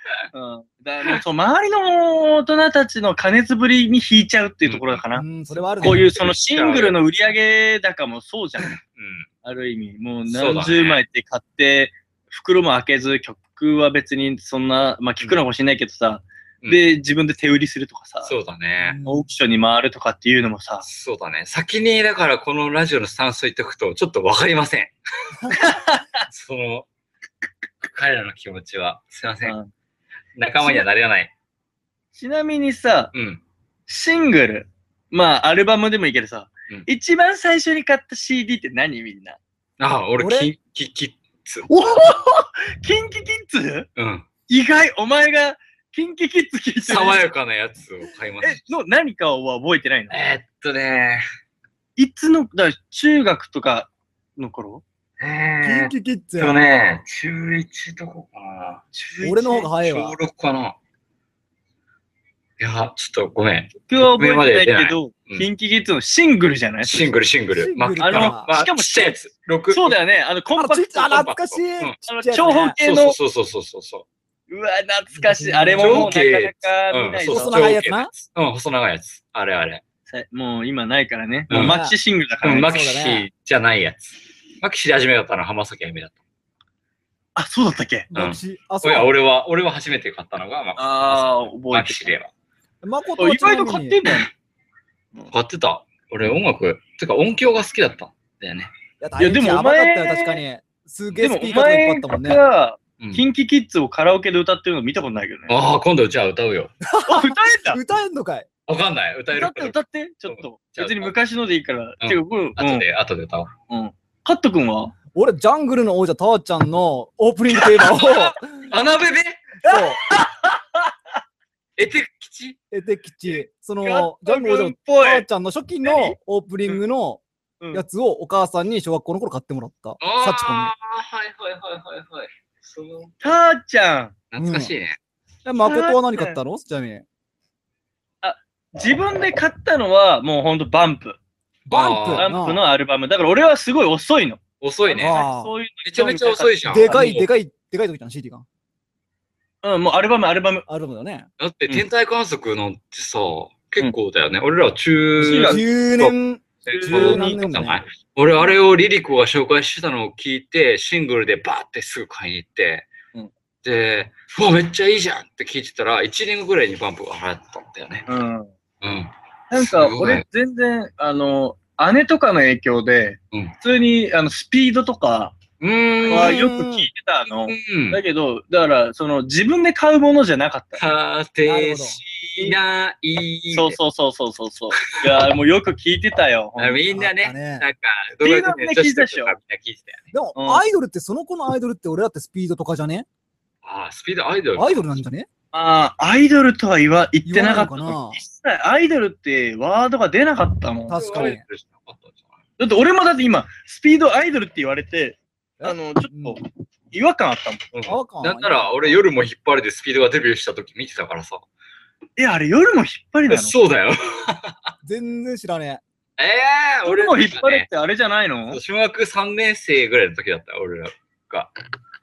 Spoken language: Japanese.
うんだからそう周りの大人たちの加熱ぶりに引いちゃうっていうところかな。うん、それはあるね。こういうそのシングルの売り上げ高もそうじゃん。ある意味、もうそうだ何ね十枚って買って、袋も開けず、曲は別にそんな、まあ聞くのかもしれないけどさ、うんで、自分で手売りするとかさうん。、そうだね。オークションに回るとかっていうのもさ、そうだね。先に、だからこのラジオのスタンスを言っとくと、ちょっとわかりま せん。その、彼らの気持ちは、すいません。うん仲間にはなれない。ちなみにさ、うん。シングル、まあアルバムでもいいけどさ、うん一番最初に買った CD って何みんなああ、俺、俺キンキキッズ。おおキンキキッズうん。意外、お前がキンキキッズ聞いてる爽やかなやつを買いました。 え、の何かは覚えてないのえーっとね、いつの、だから中学とかの頃えキーンっキキッズでもね、中1とかかな。俺の方が早いわ小6かな。いや、ちょっとごめん。僕は覚えてな曲いけど、まで出てないうんキンキキッズのシングルじゃないシングル、シングシル。ングルかあの、まあ、しかもちっちゃいやつ。六そうだよね。あの、コンあパちっクちト。ゃああ懐かしい。うんちっの、ちゃいやつね長方形の、そうそうそうそうそうそうわ、懐かしい。あれももうなかなか見ないそう細そうぞ。長いやつな。う。うん、細長いやつ。あれあれ。もう今ないからね。うんもうマッチシングルだからうん、ね。マキそうだねシじゃないやつ。マキシで始めだったのは浜崎あゆみだった。あ、そうだったっけうん歴史あ、おそうや、。俺は、俺は初めて買ったのがマキああ、マ覚キえシてる。では。誠あは意外と買ってちんだよね。買ってた。俺音楽、てか音響が好きだったんだよね。なみにいやでもお前いや、大変やばかったよ、確かに。すげでえも、スおピーカーとかいっぱいあ前ったもんね。が、うんキンキキッズをカラオケで歌ってるの見たことないけどね。ああ、今度じゃあ歌うよ。あ、歌えんだ歌えんのかいわかんない。歌え歌っるて歌って、ちょっと。じゃあ別に昔のでいいから。うんてか、これ、うん。後で、後で歌おう。うん。カット君は俺、ジャングルの王者、たーちゃんのオープニングテーマを、そう、穴べべえて吉えてきち、そカッの、ジャトングル王者君のっぽたーい。ちゃんの初期のオープニングのうんやつをお母さんに小学校の頃買ってもらった。あ幸子にあ、はいはいはいはいはい。そのたーちゃん、懐かしいね。え。誠は何買ったのちなみに。自分で買ったのはもうほんとバンプ。バンプあーバンプのアルバム。だから俺はすごい遅いの。遅いね。あーそういうのめちゃめちゃ遅いじゃん。でかい、でかかい、でかい時じゃん、CD が。うん、もうアルバム、アルバム。アルバムだね。だって天体観測なんてさ、結構だよね。俺ら中中学10年、中何年じゃもないね。俺、あれをリリコが紹介してたのを聞いて、シングルでバーってすぐ買いに行って、うんで、うわ、めっちゃいいじゃんって聞いてたら、1年ぐらいにバンプが払ったんだよね。うん。うん。なんすごかい俺全然、あの、姉とかの影響で、うん普通にあのスピードとかうーん。はよく聞いてたの。うんだけど、だから、その自分で買うものじゃなかった。果てしない。そうそうそうそうそうそう。いやー、もうよく聞いてたよ。あみんなあったね、ねなんか、どこかっていうのはね聞いたでしょみんな聞いてたよね。でも、うんアイドルって、その子のアイドルって俺だってスピードとかじゃねああ、スピードアイドル。アイドルなんじゃねああ、アイドルとは言わ言ってなかった言わないのかな一切アイドルってワードが出なかったもん。だ確かに。アイドルじゃなかったんじゃないって俺もだって今、スピードアイドルって言われて、えあの、ちょっと違和感あったもん。あわかんなんなら、俺、夜も引っ張れでスピードがデビューした時見てたからさ。え、あれ夜も引っ張りなのそうだ よ。全然知らねええ、夜俺もも引引っっ張張りっれ。てあれじゃないの小学3年生ぐらいの時だった、俺ら。